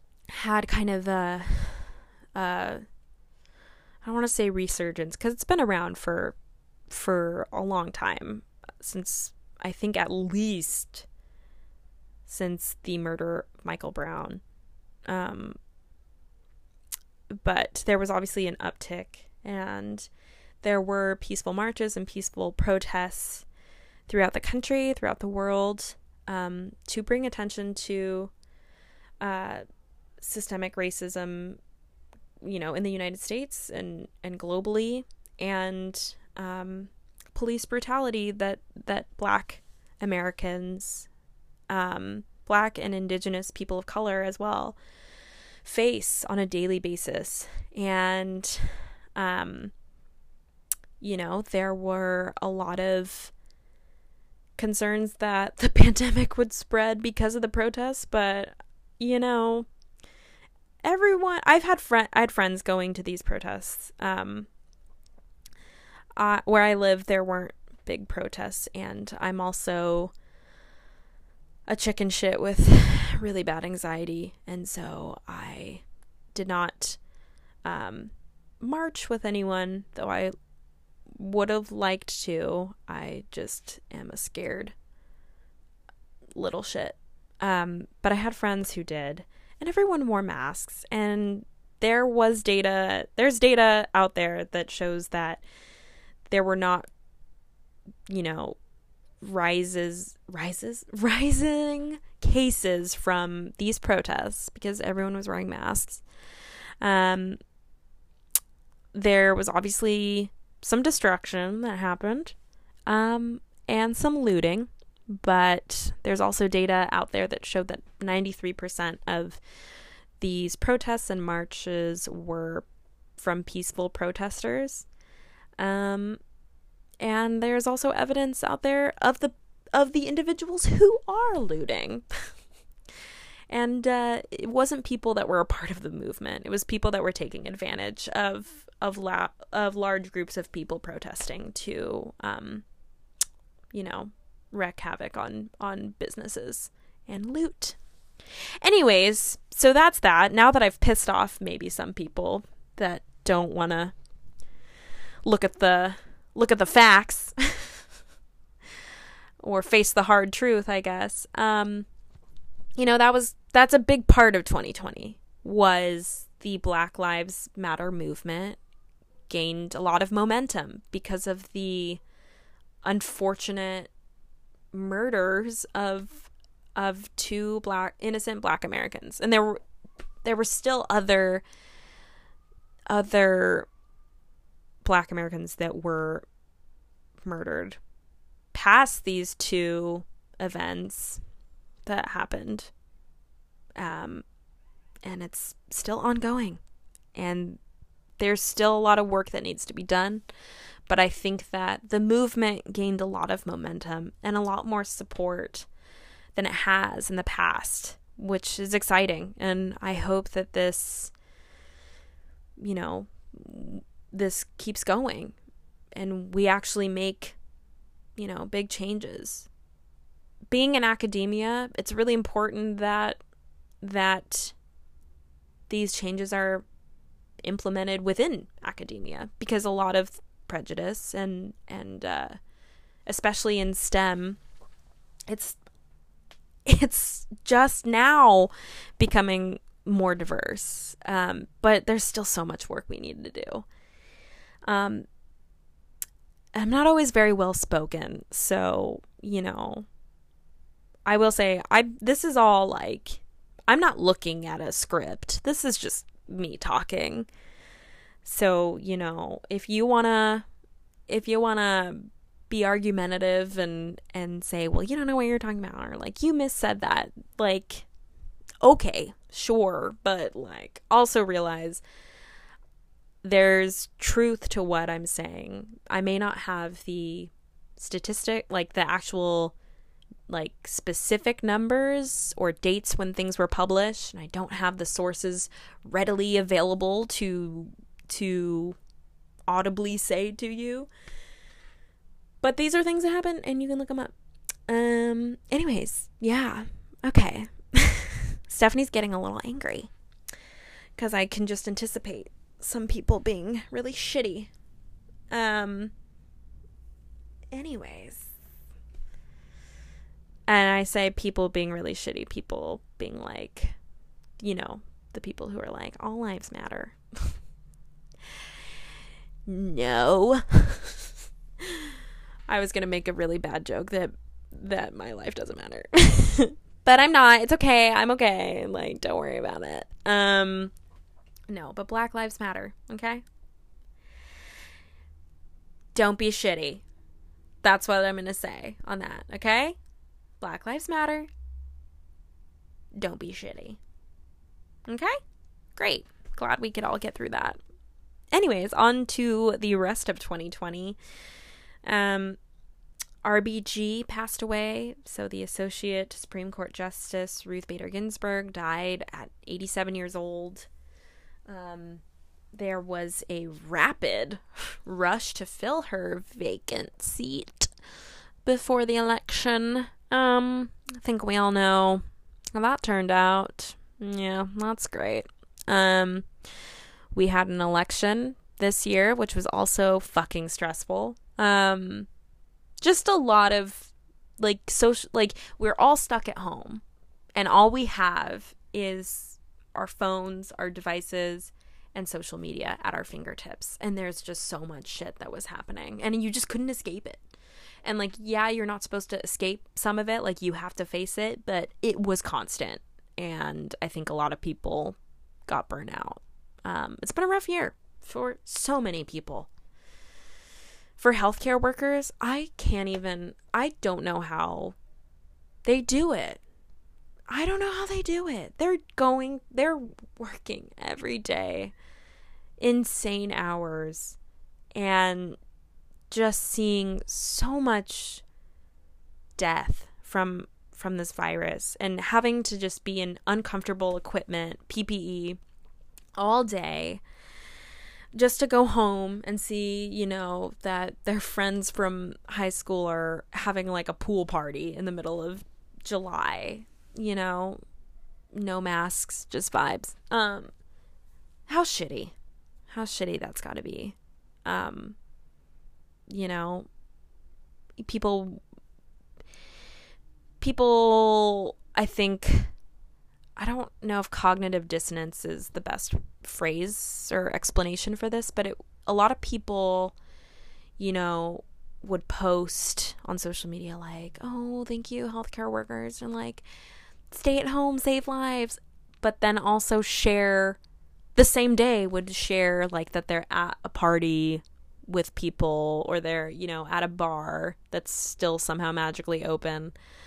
had kind of a, a I don't want to say resurgence because it's been around for for a long time since I think at least since the murder of Michael Brown. Um, but there was obviously an uptick, and there were peaceful marches and peaceful protests throughout the country, throughout the world, um, to bring attention to uh, systemic racism, you know, in the United States and and globally, and um, police brutality that that Black Americans, um, Black and Indigenous people of color as well, face on a daily basis. And, um, you know, there were a lot of concerns that the pandemic would spread because of the protests, but, you know, everyone I've had friend I had friends going to these protests. Um, uh, where I live, there weren't big protests, and I'm also a chicken shit with really bad anxiety, and so I did not um, march with anyone, though I would have liked to. I just am a scared little shit. Um, but I had friends who did, and everyone wore masks, and there was data, there's data out there that shows that there were not, you know, rises rises rising cases from these protests because everyone was wearing masks. Um, there was obviously some destruction that happened, um, and some looting. But there's also data out there that showed that 93% of these protests and marches were from peaceful protesters. Um, and there's also evidence out there of the of the individuals who are looting. and uh, it wasn't people that were a part of the movement. It was people that were taking advantage of of la- of large groups of people protesting to, um, you know, wreak havoc on on businesses and loot. Anyways, so that's that. Now that I've pissed off maybe some people that don't want to look at the look at the facts or face the hard truth, I guess. Um, you know, that was that's a big part of 2020 was the Black Lives Matter movement gained a lot of momentum because of the unfortunate murders of of two black innocent black Americans. And there were there were still other other black Americans that were murdered past these two events that happened. Um and it's still ongoing. And there's still a lot of work that needs to be done. But I think that the movement gained a lot of momentum and a lot more support than it has in the past, which is exciting. And I hope that this, you know, this keeps going and we actually make, you know, big changes. Being in academia, it's really important that that these changes are implemented within academia because a lot of prejudice and and uh, especially in STEM, it's it's just now becoming more diverse. Um, but there's still so much work we need to do. Um, I'm not always very well spoken, so you know, I will say I this is all like I'm not looking at a script. This is just me talking. So, you know, if you want to if you want to be argumentative and and say, "Well, you don't know what you're talking about," or like you missaid that, like okay, sure, but like also realize there's truth to what I'm saying. I may not have the statistic, like the actual like specific numbers or dates when things were published and I don't have the sources readily available to to audibly say to you. But these are things that happen and you can look them up. Um anyways, yeah. Okay. Stephanie's getting a little angry cuz I can just anticipate some people being really shitty. Um anyways, and I say people being really shitty, people being like, you know, the people who are like, all lives matter. no. I was to make a really bad joke that that my life doesn't matter. but I'm not. It's okay. I'm okay. Like don't worry about it. Um no, but Black Lives Matter, okay? Don't be shitty. That's what I'm going to say on that, okay? Black Lives Matter. Don't be shitty. Okay? Great. Glad we could all get through that. Anyways, on to the rest of 2020. Um, RBG passed away. So the Associate Supreme Court Justice Ruth Bader Ginsburg died at 87 years old. Um, there was a rapid rush to fill her vacant seat before the election. Um, I think we all know how that turned out. Yeah, that's great. Um, we had an election this year, which was also fucking stressful. Um, just a lot of like social, like we're all stuck at home, and all we have is our phones, our devices, and social media at our fingertips. And there's just so much shit that was happening, and you just couldn't escape it. And like, yeah, you're not supposed to escape some of it, like, you have to face it, but it was constant. And I think a lot of people got burnt out. Um, it's been a rough year for so many people. For healthcare workers, I can't even, I don't know how they do it. I don't know how they do it. They're going, they're working every day, insane hours, and just seeing so much death from from this virus and having to just be in uncomfortable equipment, PPE all day just to go home and see, you know, that their friends from high school are having like a pool party in the middle of July, you know, no masks, just vibes. Um how shitty. How shitty that's got to be. Um you know, people people I think I don't know if cognitive dissonance is the best phrase or explanation for this, but it, a lot of people, you know, would post on social media like, "Oh, thank you healthcare workers," and like, "Stay at home, save lives," but then also share the same day would share like that they're at a party with people or they're, you know, at a bar that's still somehow magically open,